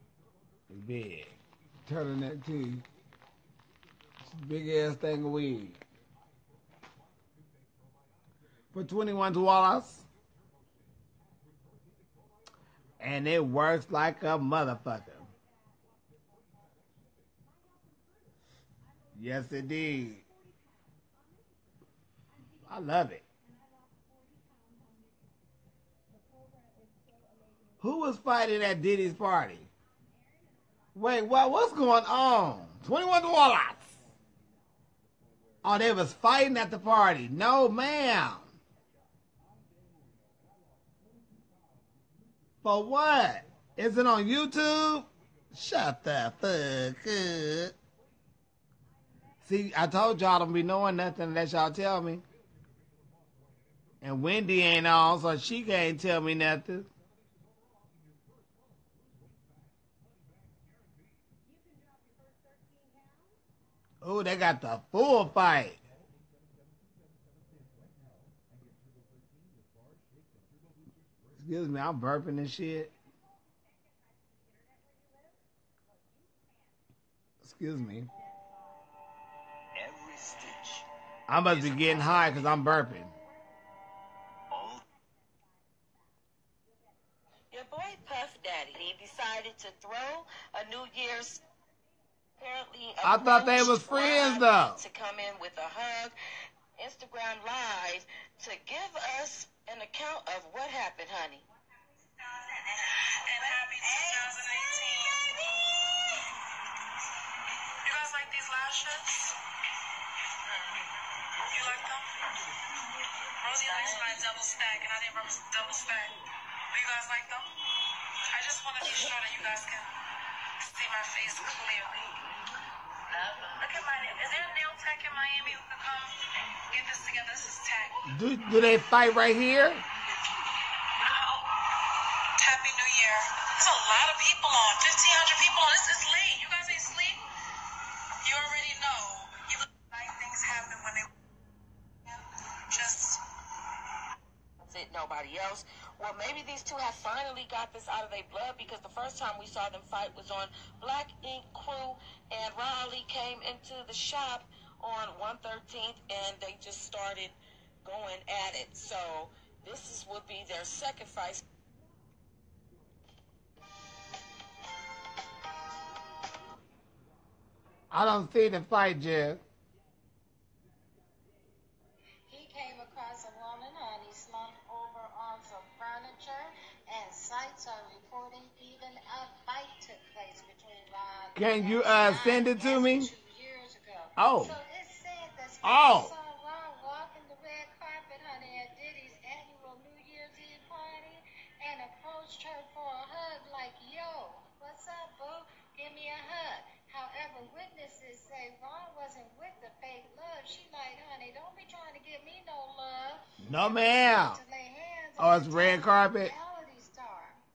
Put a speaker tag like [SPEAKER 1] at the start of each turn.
[SPEAKER 1] It's big. Turtleneck too. Big ass thing of weed. For twenty one dollars. And it works like a motherfucker. Yes, indeed. I love it. Who was fighting at Diddy's party? Wait, what? What's going on? Twenty-one dollars. Oh, they was fighting at the party. No, ma'am. For what? Is it on YouTube? Shut the fuck up. See, I told y'all don't be knowing nothing unless y'all tell me. And Wendy ain't on, so she can't tell me nothing. Oh, they got the full fight. Excuse me, I'm burping and shit. Excuse me.
[SPEAKER 2] Every stitch.
[SPEAKER 1] I must be getting high because I'm burping.
[SPEAKER 3] Daddy he decided to throw a New Year's apparently
[SPEAKER 1] I thought they was friends, though.
[SPEAKER 3] to come in with a hug, Instagram live to give us an account of what happened, honey.
[SPEAKER 4] and happy 2018. You guys like these lashes? You like them? Rosie likes my double stack, and I didn't remember double stack. Do you guys like them? I just want to be sure that you guys can see my face clearly. Look at my Is there a nail tech in Miami who can come get this together? This is tech.
[SPEAKER 1] Do, do they fight right here?
[SPEAKER 4] Happy New Year. There's a lot of people on. 1,500 people on. This is late. You guys ain't sleep? You already know. You like things happen when they just
[SPEAKER 3] it nobody else. Well, maybe these two have finally got this out of their blood because the first time we saw them fight was on Black Ink Crew, and Rah Ali came into the shop on 113th, and they just started going at it. So this is, would be their second fight.
[SPEAKER 1] I don't see the fight, Jeff.
[SPEAKER 5] And sites are reporting even a fight took place between Rah
[SPEAKER 1] Can you, uh, send it to me?
[SPEAKER 5] Years ago.
[SPEAKER 1] Oh.
[SPEAKER 5] So it said that
[SPEAKER 1] Oh.
[SPEAKER 5] saw Rah walking the red carpet, honey, at Diddy's annual New Year's Eve party, and approached her for a hug, like, "Yo, what's up, boo? Give me a hug." However, witnesses say Ron wasn't with the fake love. She like, honey, don't be trying to give me no love.
[SPEAKER 1] No, ma'am.
[SPEAKER 5] To lay hands
[SPEAKER 1] Oh, it's red carpet?
[SPEAKER 5] Reality star.